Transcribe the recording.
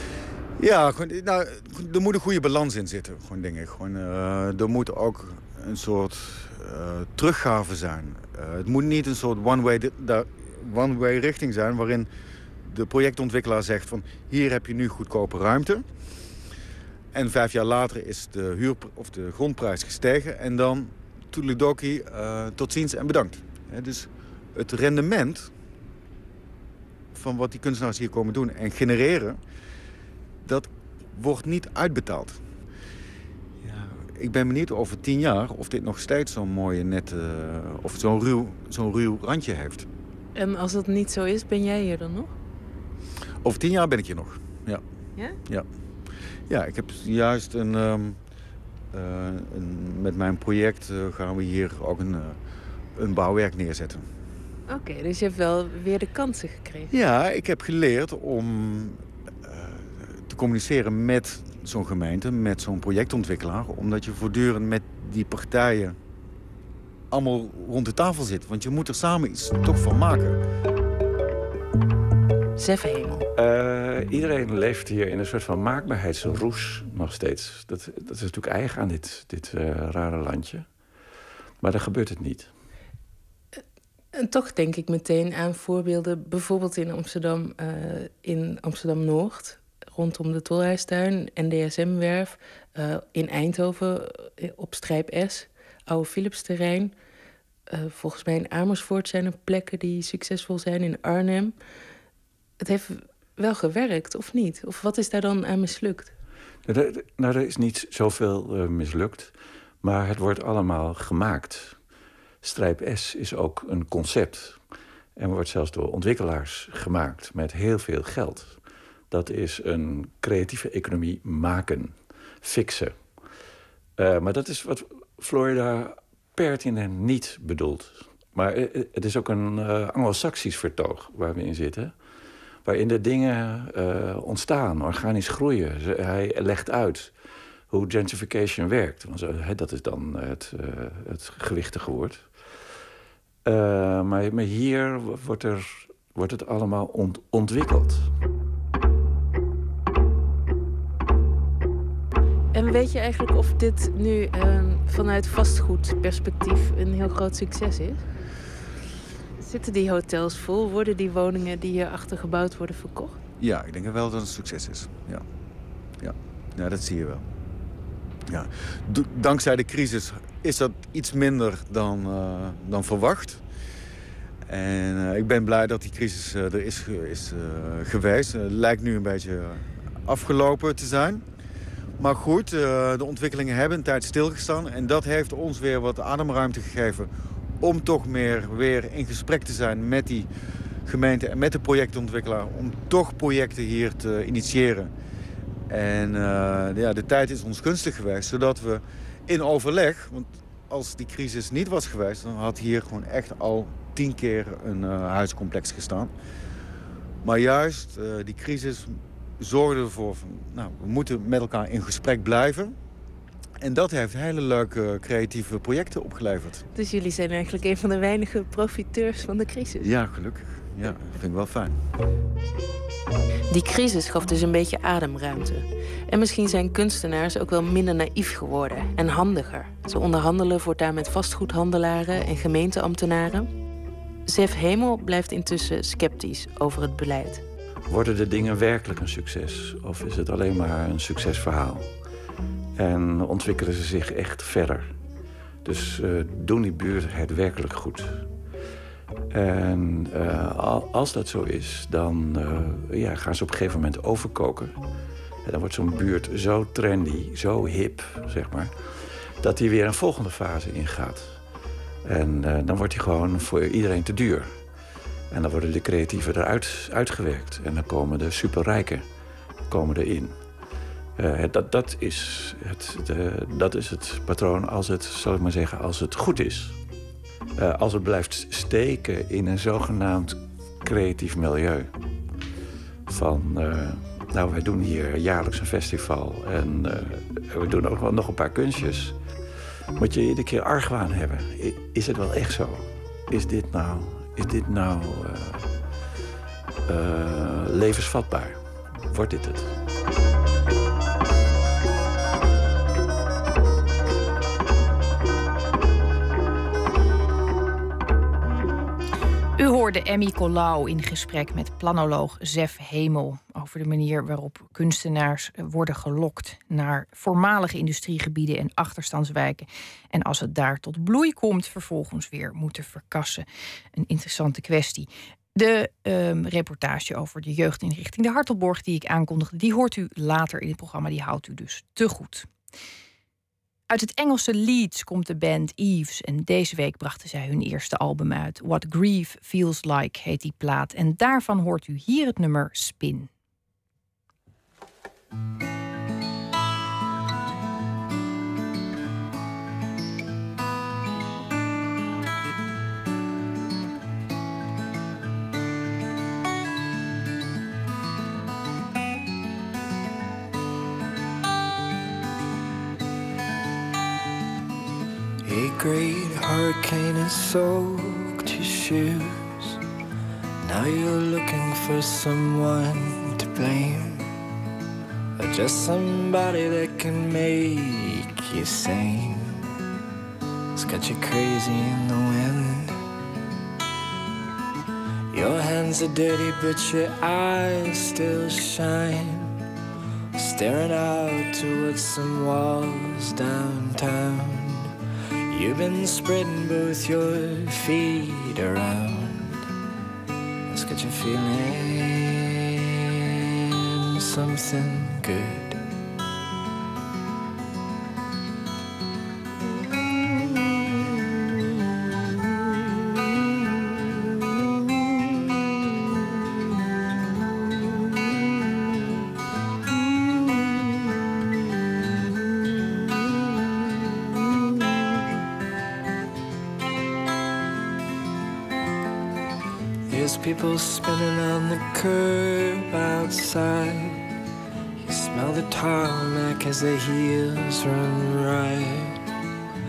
Ja, gewoon, nou, er moet een goede balans in zitten, gewoon dingen. Gewoon, uh, er moet ook een soort uh, teruggave zijn. het moet niet een soort one-way one -way richting zijn waarin de projectontwikkelaar zegt van hier heb je nu goedkope ruimte. En vijf jaar later is de, huur, of de grondprijs gestegen. En dan toedeledokie, tot ziens en bedankt. He, dus het rendement van wat die kunstenaars hier komen doen en genereren... dat wordt niet uitbetaald. Ja, ik ben benieuwd over tien jaar of dit nog steeds zo'n mooie net... of zo'n ruw, zo'n ruw randje heeft. En als dat niet zo is, ben jij hier dan nog? Over tien jaar ben ik hier nog, ja. Ja? Ja. Ja, ik heb juist een... Um, uh, een met mijn project uh, gaan we hier ook een, uh, een bouwwerk neerzetten. Oké, okay, dus je hebt wel weer de kansen gekregen? Ja, ik heb geleerd om te communiceren met zo'n gemeente, met zo'n projectontwikkelaar. Omdat je voortdurend met die partijen allemaal rond de tafel zit. Want je moet er samen iets toch van maken. Zef Hemel. Uh, iedereen leeft hier in een soort van maakbaarheidsroes nog steeds. Dat, dat is natuurlijk eigen aan dit, dit uh, rare landje. Maar dan gebeurt het niet. En toch denk ik meteen aan voorbeelden, bijvoorbeeld in Amsterdam, uh, in Amsterdam-Noord, rondom de Tolhuistuin, NDSM-werf, in Eindhoven op Strijp S, Oude Philipsterrein. volgens mij in Amersfoort zijn er plekken die succesvol zijn, in Arnhem het heeft wel gewerkt, of niet? Of wat is daar dan aan mislukt? Nou, er is niet zoveel mislukt, maar het wordt allemaal gemaakt. Strijp S is ook een concept en wordt zelfs door ontwikkelaars gemaakt met heel veel geld. Dat is een creatieve economie maken, fixen. Uh, maar dat is wat Florida pertinent niet bedoelt. Maar uh, het is ook een anglo-saxisch vertoog waar we in zitten waarin de dingen ontstaan, organisch groeien. Hij legt uit hoe gentrification werkt. Want dat is dan het, het gewichtige woord. Uh, maar, maar, hier wordt, er, wordt het allemaal ont ontwikkeld. En weet je eigenlijk of dit nu vanuit vastgoedperspectief een heel groot succes is? Zitten die hotels vol? Worden die woningen die hierachter gebouwd worden verkocht? Ja, ik denk wel dat het een succes is. Ja. ja. Ja, dat zie je wel. Ja. Dankzij de crisis is dat iets minder dan, eh, dan verwacht. En eh, ik ben blij dat die crisis eh, er is, is geweest. Het lijkt nu een beetje afgelopen te zijn. Maar goed, de ontwikkelingen hebben een tijd stilgestaan. En dat heeft ons weer wat ademruimte gegeven... om toch meer weer in gesprek te zijn met die gemeente en met de projectontwikkelaar... om toch projecten hier te initiëren. En ja, de tijd is ons gunstig geweest, zodat we in overleg... want als die crisis niet was geweest... dan had hier gewoon echt al tien keer een eh, huiscomplex gestaan. Maar juist eh, die crisis zorgde ervoor... Van, nou, we moeten met elkaar in gesprek blijven... En dat heeft hele leuke creatieve projecten opgeleverd. Dus jullie zijn eigenlijk een van de weinige profiteurs van de crisis. Ja, gelukkig. Ja, dat vind ik wel fijn. Die crisis gaf dus een beetje ademruimte. En misschien zijn kunstenaars ook wel minder naïef geworden en handiger. Ze onderhandelen voortaan met vastgoedhandelaren en gemeenteambtenaren. Zef Hemel blijft intussen sceptisch over het beleid. Worden de dingen werkelijk een succes? Of is het alleen maar een succesverhaal? En ontwikkelen ze zich echt verder? Dus eh, doen die buurten het werkelijk goed? En eh, al- als dat zo is, dan eh, ja, gaan ze op een gegeven moment overkoken. En dan wordt zo'n buurt zo trendy, zo hip, zeg maar... dat hij weer een volgende fase ingaat. En eh, dan wordt hij gewoon voor iedereen te duur. En dan worden de creatieven eruit uitgewerkt. En dan komen de superrijken komen erin. Dat, dat, is het, de, dat is het patroon als het, zal ik maar zeggen, als het goed is. Eh, als het blijft steken in een zogenaamd creatief milieu. Van, eh, nou, wij doen hier jaarlijks een festival en eh, we doen ook wel nog een paar kunstjes. Moet je iedere keer argwaan hebben. Is het wel echt zo? Is dit nou, is dit nou levensvatbaar? Wordt dit het? U hoorde Emmy Colau in gesprek met planoloog Zef Hemel over de manier waarop kunstenaars worden gelokt naar voormalige industriegebieden en achterstandswijken. En als het daar tot bloei komt, vervolgens weer moeten verkassen. Een interessante kwestie. De ehm, reportage over de jeugdinrichting De Hartelborg, die ik aankondigde, die hoort u later in het programma. Die houdt u dus te goed. Uit het Engelse Leeds komt de band Eves en deze week brachten zij hun eerste album uit. What Grief Feels Like heet die plaat en daarvan hoort u hier het nummer Spin. Great hurricane has soaked your shoes. Now you're looking for someone to blame. Or just somebody that can make you sane. It's got you crazy in the wind. Your hands are dirty, but your eyes still shine. Staring out towards some walls downtown. You've been spreading both your feet around. Let's get you feeling something good. People spinning on the curb outside. You smell the tarmac as the heels run right.